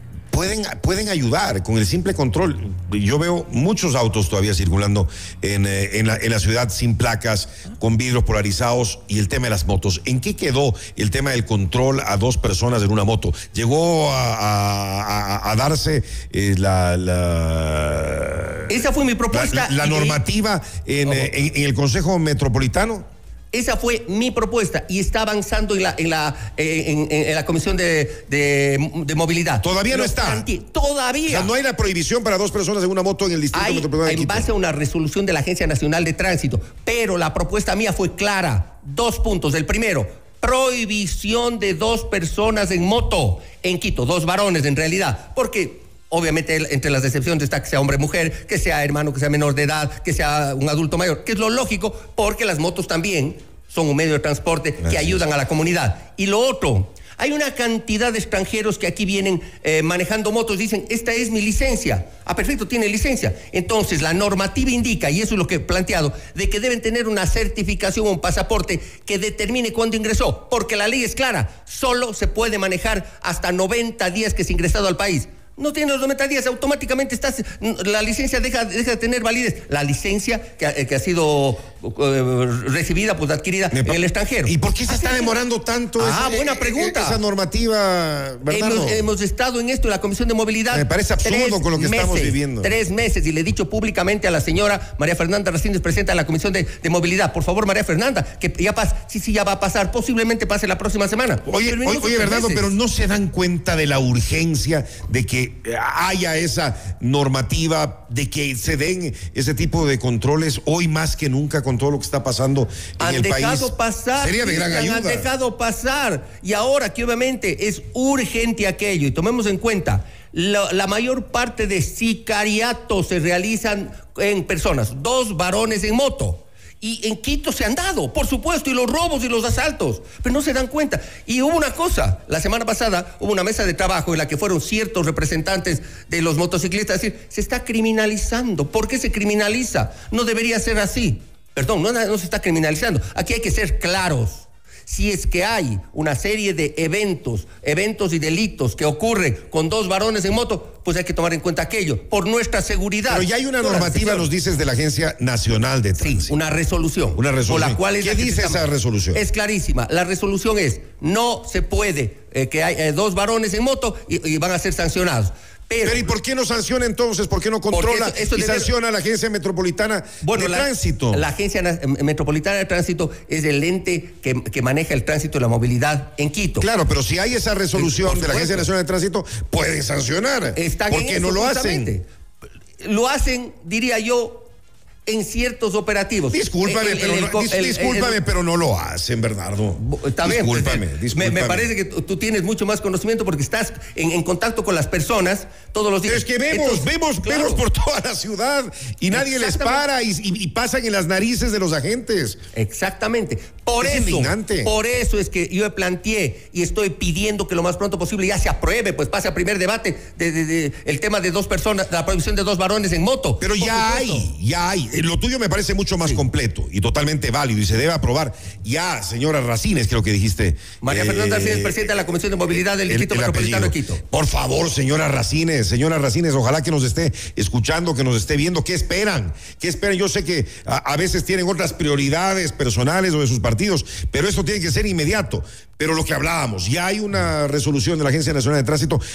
pueden, pueden ayudar con el simple control. Yo veo muchos autos todavía circulando en, eh, en la, en la ciudad sin placas, con vidrios polarizados y el tema de las motos. ¿En qué quedó el tema del control a dos personas en una moto? ¿Llegó a, a- darse eh, la... la Esa fue mi propuesta. la normativa en, eh, en- en el Consejo Metropolitano? Esa fue mi propuesta y está avanzando en la, en la, eh, en, en- en la Comisión de, de- de Movilidad. Todavía no está. planteé, O Todavía. sea, no hay la prohibición para dos personas en una moto en el distrito Hay metropolitano de en Quito. base a una resolución de la Agencia Nacional de Tránsito, pero la propuesta mía fue clara. Dos puntos. El primero, prohibición de dos personas en moto en Quito, dos varones en realidad, porque obviamente entre las excepciones está que sea hombre mujer, que sea hermano, que sea menor de edad, que sea un adulto mayor, que es lo lógico porque las motos también son un medio de transporte que ayudan a la comunidad. Y lo otro, hay una cantidad de extranjeros que aquí vienen eh, manejando motos, dicen, esta es mi licencia. Ah, perfecto, tiene licencia. Entonces, la normativa indica, y eso es lo que he planteado, de que deben tener una certificación o un pasaporte que determine cuándo ingresó, porque la ley es clara, solo se puede manejar hasta 90 días que se ha ingresado al país. No tiene los 90 días, automáticamente estás, la licencia deja, deja de tener validez. La licencia que ha, que ha sido eh, recibida, pues adquirida en el extranjero. ¿Y por qué se está demorando tanto Ah, ese- buena eh, pregunta. esa normativa? Hemos, hemos estado en esto, en la Comisión de Movilidad. Me parece absurdo con lo que estamos viviendo. Tres meses, y le he dicho públicamente a la señora María Fernanda Racines, presidenta de la Comisión de, de Movilidad. Por favor, María Fernanda, que ya pasa, sí, sí, ya va a pasar, posiblemente pase la próxima semana. Oye, oye, oye, tres Bernardo, meses. pero no se dan cuenta de la urgencia de que haya esa normativa, de que se den ese tipo de controles hoy más que nunca con todo lo que está pasando en han el país. dejado pasar, Sería de gran ayuda. han dejado pasar. Y ahora que obviamente es urgente aquello, y tomemos en cuenta, la, la mayor parte de sicariatos se realizan en personas, dos varones en moto. Y en Quito se han dado, por supuesto, y los robos y los asaltos, pero no se dan cuenta. Y hubo una cosa, la semana pasada hubo una mesa de trabajo en la que fueron ciertos representantes de los motociclistas a decir, se está criminalizando. ¿Por qué se criminaliza? No debería ser así. Perdón, no, no se está criminalizando. Aquí hay que ser claros. Si es que hay una serie de eventos, eventos y delitos que ocurren con dos varones en moto, pues hay que tomar en cuenta aquello, por nuestra seguridad. Pero ya hay una normativa, nos dices, de la Agencia Nacional de Sí, Tránsito. una resolución. Una resolución. La cual es ¿Qué la dice esa resolución? Es clarísima. La resolución es, no se puede eh, que hay eh, dos varones en moto y, y van a ser sancionados. Pero, Pero ¿y por qué no sanciona entonces? ¿Por qué no controla eso- eso y debe- sanciona a la Agencia Metropolitana Bueno, de la, Tránsito? La Agencia Na- Metropolitana de Tránsito es el ente que, que maneja el tránsito y la movilidad en Quito. Claro, pero si hay esa resolución de la Agencia. Nacional de Tránsito, pueden sancionar. Están ¿Por qué no lo justamente. hacen? Lo hacen, diría yo, en ciertos operativos. Discúlpame, El- pero, el no, el- discúlpame, pero no lo hacen, Bernardo. Está bien. pues, discúlpame, me- discúlpame. Me, parece que tú, tienes mucho más conocimiento porque estás en, en contacto con las personas todos los días. Es que vemos, Entonces, vemos, claro. vemos por toda la ciudad y nadie les para y, y- y pasan en las narices de los agentes. Exactamente. Por Es eso, indignante. por eso es que yo planteé y estoy pidiendo que lo más pronto posible ya se apruebe, pues pase a primer debate de, de- de- el tema de dos personas, la prohibición de dos varones en moto. Pero ya hay, ya hay. Eh, Lo tuyo me parece mucho más completo y totalmente válido y se debe aprobar. Ya, señora Racines, creo que dijiste. María eh, Fernanda Racines, presidenta de la Comisión de Movilidad del el- Distrito el Metropolitano de. Quito. Por favor, señora Racines, señora Racines, ojalá que nos esté escuchando, que nos esté viendo. ¿Qué esperan? ¿Qué esperan? Yo sé que a, a veces tienen otras prioridades personales o de sus partidos, pero esto tiene que ser inmediato. Pero lo que hablábamos, ya hay una resolución de la Agencia Nacional de Tránsito.